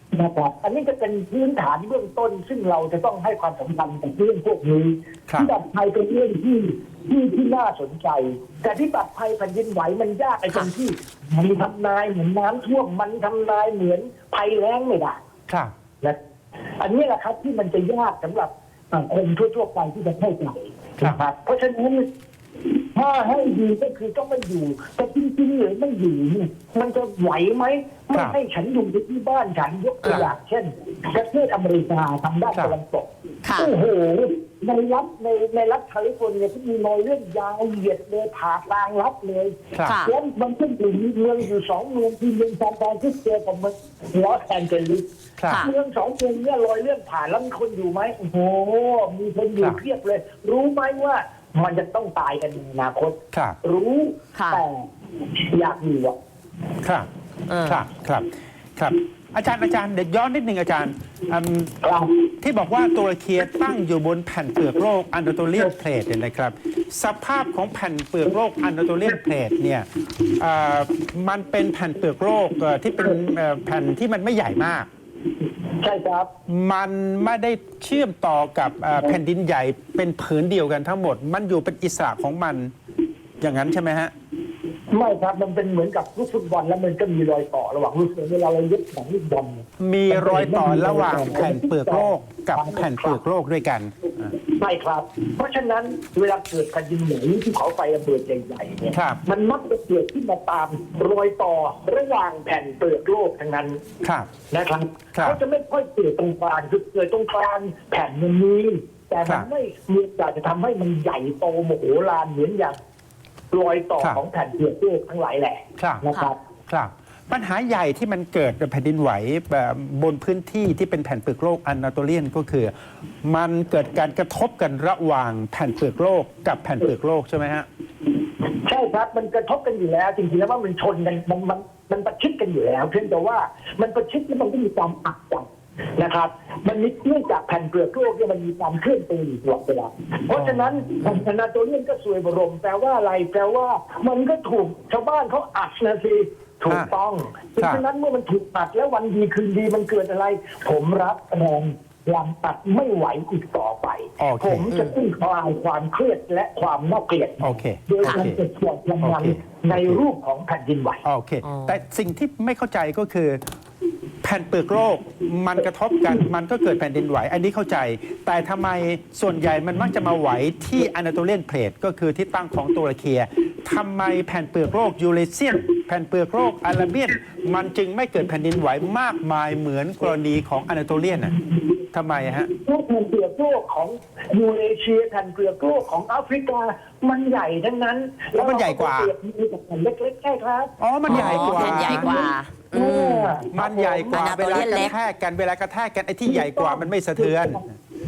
นะครับอันนี้จะเป็นพื้นฐานเบื้องต้น ซึ่งเราจะต้องให้ความสำคัญกับเรื่องพวกนี้ครับ ที่ดับภัยเป็นเรื่องที่ที่ที่น่าสนใจ แต่ที่ดับภัยแผ่นดินไหวมันยากไอ้ตรงที่มันทำนายเหมือนน้ำท่วมมันทำนายเหมือนภัยแล้งไม่ได้ ครับนะอันนี้แหละครับที่มันจะยากสำหรับอ่าคนทั่วๆไปที่จะเข้าใจครับนะครับ เพราะฉะนั้น ถ้าให้ดีก็คือต้องไม่อยู่ แต่จริงๆเลยไม่อยู่เนี่ยมันจะไหวไหมไม่ให้ฉันอยู่ที่บ้านฉันยกตัวอย่างเช่นประเทศอเมริกาทางด้านตะวันตกค่ะโอ้โหในรัฐในในรัฐแคลิฟอร์เนียที่มีรอยเลื่อนยาวเหยียดเลยผ่ากลางรัฐเลยครับค่ะแล้วมันเพิ่งถึงเมืองอยู่สองเมืองคือเมืองซานฟรานซิสโกกับเมืองลอสแอนเจลิสครับค่ะเมืองสองเมืองเนี่ยลอยเลื่อนผ่านแล้วมีคนอยู่ไหมโอ้โหมีคนอยู่ครับเพียบเลย รู้ไหมว่า มันจะต้องตายกันในอนาคต ครับ รู้ค่ะ แต่อยากอยู่อะครับ เออ ครับ ครับ ครับ อาจารย์ อาจารย์ เดี๋ยวย้อนนิดนึงอาจารย์อืมครับที่บอกว่าตุรกีตั้งอยู่บนแผ่นเปลือกโลกอันโตเลียนเพลทเนี่ยนะครับ สภาพของแผ่นเปลือกโลกอันโตเลียนเพลทเนี่ยเอ่อมันเป็นแผ่นเปลือกโลกเอ่อที่เป็นเอ่อแผ่นที่มันไม่ใหญ่มาก ใช่ครับ มันไม่ได้เชื่อมต่อกับเอ่อแผ่นดินใหญ่เป็นผืนเดียวกันทั้งหมด มันอยู่เป็นอิสระของมันอย่างนั้นใช่ไหมฮะ ไม่ครับมันเป็นเหมือนกับลูกฟุตบอลแล้วมันก็มีรอยต่อระหว่างลูกเวลาเรายึดของลูกบอลเนี่ยมีรอยต่อระหว่างแผ่นเปลือกโลกกับแผ่นเปลือกโลกด้วยกันอ่าใช่ครับ เพราะฉะนั้นเวลาเกิดแผ่นดินไหวที่เขาไฟระเบิดใหญ่ๆเนี่ยครับมันมักจะเกิดขึ้นมาตามรอยต่อระหว่างแผ่นเปลือกโลกทั้งนั้นครับนะครับครับเขาจะไม่ค่อยเกิดตรงกลางคือเกิดตรงกลางแผ่นมันมีแต่ครัมันบไม่มีโอกาสจะทำให้มันใหญ่โตโมโหลานเหมือนอย่าง รอยต่อครับ ของแผ่นเปลือกโลกทั้งหลายแหละครับนะครับ ครับ ปัญหาใหญ่ที่มันเกิดแผ่นดินไหวแบบบนพื้นที่ที่เป็นแผ่นเปลือกโลกอันนาโตเลียนก็คือ มันเกิดการกระทบกันระหว่างแผ่นเปลือกโลกกับแผ่นเปลือกโลกใช่ไหมฮะ ใช่ครับมันกระทบกันอยู่แล้ว จริงๆแล้วว่ามันชนกันมันมันมันประชิดกันอยู่แล้วเพียงแต่ว่ามันประชิดแล้วมันก็มีความอักกัน นะครับ มันมีเนื่องจากแผ่นเปลือกโลกเนี่ยมันมีความเคลื่อนตัวอยู่ตลอดเวลาเพราะฉะนั้นแผ่นอนาโตเลียนก็สวยบรม แปลว่าอะไรแปลว่า มันก็ถูกชาวบ้านเขาอัดนะสิถูกต้องเพครับราะฉะนั้นเมื่อมันถูกอัดแล้ววันดีคืนดีมันเกิดอะไร ผมรับแรงความตัดไม่ไหวอีกต่อไปโอเคผมจะต้องคลายความเครียดและความน่าเกลียดโอเคโดยโอการเคเกิดส่วนพลังงานโอเคในรูปของแผ่นดินไหวโอเคอ๋อแต่สิ่งที่ไม่เข้าใจก็คือ แผ่นเปลือกโลกมันกระทบกันมันก็เกิดแผ่นดินไหว อันนี้เข้าใจ แต่ทำไมส่วนใหญ่มันมักจะมาไหวที่อนาโตเลียนเพลทก็คือที่ตั้งของตุรกีทำไมแผ่นเปลือกโลกยูเรเซียนแผ่นเปลือกโลกอาราเบียนมันจึงไม่เกิดแผ่นดินไหวมากมายเหมือนกรณีของอนาโตเลียนน่ะทำไมฮะแผ่นเปลือกโลกของยูเรเชียแผ่นเปลือกโลกของแอฟริกามันใหญ่ทั้งนั้น แล้วมันใหญ่กว่าเรเปรียบมือกับแผ่นเล็กๆใช่ครับอ๋อมันใหญ่กว่าแผ่นใหญ่กว่า อืม มันใหญ่กว่าอนาเวโตลาเลียนกเล็ระกแทกกันเวลากระแทกกันไอ้ที่ใหญ่กว่ามันไม่สะเทือน